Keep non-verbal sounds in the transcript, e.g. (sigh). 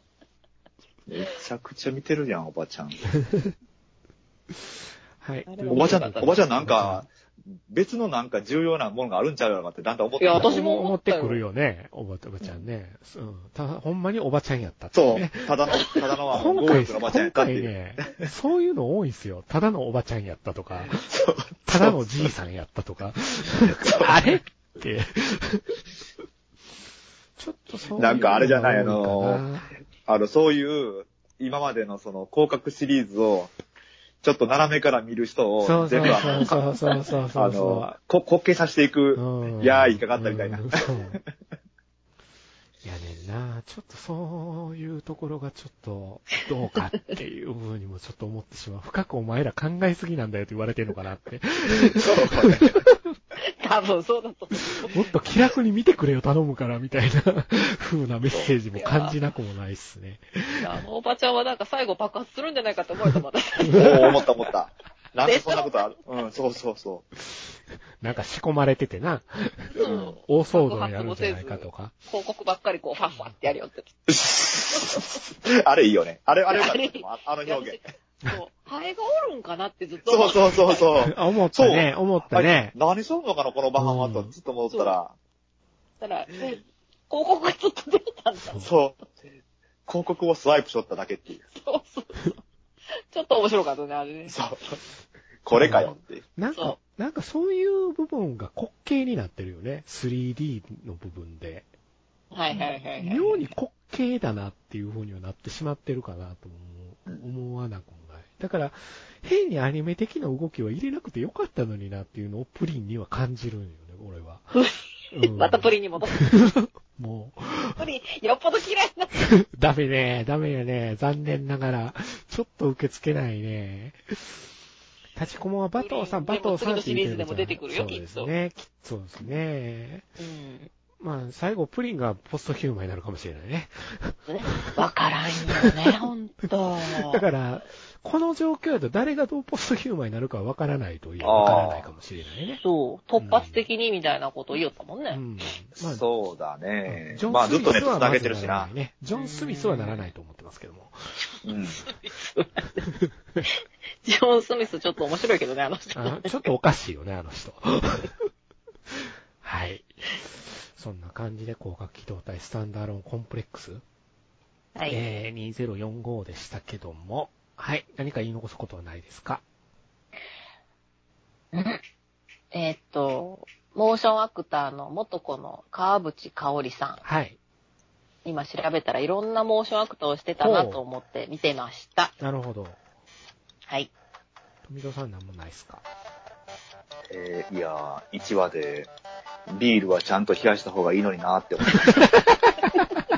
めちゃくちゃ見てるやん、おばちゃん。はい。おばちゃん、おばちゃんなんか、別のなんか重要なものがあるんちゃうやろかってだんだん思っていやた。私も思ったよ思ってくるよね、おばおばちゃんね。うん。たほんまにおばちゃんやったってそね。う。ただの、ただのあの、今ゴー回、ルドのおばちゃん今やったっ回ていう。ね、そういうの多いんすよ。ただのおばちゃんやったとか、そうただのじいさんやったとか。あれって。ちょっとそういうのが多なんかあれじゃないあの多いかなあの、そういう、今までのその、広角シリーズを、ちょっと斜めから見る人を、そうそ全う部あの、そうそうそうそあうそうの。、こ、滑稽させていく、うんいやー、いかかったみたいな。うんそういやねんな、ちょっとそういうところがちょっとどうかっていうふうにもちょっと思ってしまう。深くお前ら考えすぎなんだよと言われてるのかなって。そうね。多分そうだと思もっと気楽に見てくれよ頼むからみたいな (laughs) 風なメッセージも感じなくもないっすね。う。あのおばちゃんはなんか最後爆発するんじゃないかって思われたもん、私。おー思った思った。なんでそんなことあるうん、そうそうそなんか仕込まれててな、う。ううんん、大騒動になるんじゃないかとか。広告ばっかりこう、ファッファってやるよって。あれいいよね。あれ、あれよかったあれでもああの表現。現。そう。ハエがおるんかなってずっと思そうって。そうそうそう。あ思ったね、思ったねあれ。何すんのかな、このバハマとうんずっと思ったら。たら、え広告がずっと出てたんだ。そうそう。広告をスワイプしとっただけっていう。そうそう。ちょっと面白かったね、あれね。そう。これかよっていう。なんかそ、なんかそういう部分が滑稽になってるよね。3D の部分で。はいはいはいはい。妙に滑稽だなっていう風にはなってしまってるかなともうん思わなくもない。だから、変にアニメ的な動きは入れなくてよかったのになっていうのをプリンには感じるんよね、(laughs) 俺は。うんまたプリンに戻って、もう、 (laughs) プリン、よっぽど嫌いな。ダメね、ダメよね、残念ながら、ちょっと受け付けないね。立ちこもはバトーさん、プバリンでもトーさんっ次て言ってるのシリーズでも出てくるよそうですね、きっとそうですね。うん。まあ、最後、プリンがポストヒューマンになるかもしれないね。わからんよね、ほんと。だから、この状況だと誰がどうポストヒューマンになるかわからないという、あーわからないかもしれないね。そう、突発的にみたいなこと言おったもんうね。ん。まあ、そうだうんねジョ。ンまあ、スずっミとネスットは繋まげずてるしなならい。ね。ジョン・スミスはならないと思ってますけども。うん。ジョン・スミスちょっと面白いけどね、あの人。あちょっとおかしいよね、あの人。はい。そんな感じで、広角機動隊スタンダーローンコンプレックス、はい。えー、2045でしたけども、はい。何か言い残すことはないですかえーっと、モーションアクターの元子の川淵香織さん。はい。今調べたらいろんなモーションアクターをしてたなと思って見てました。なるほど。はい。富戸さんなんもないですかえーいやー、1話で、ビールはちゃんと冷やした方がいいのになって思って。確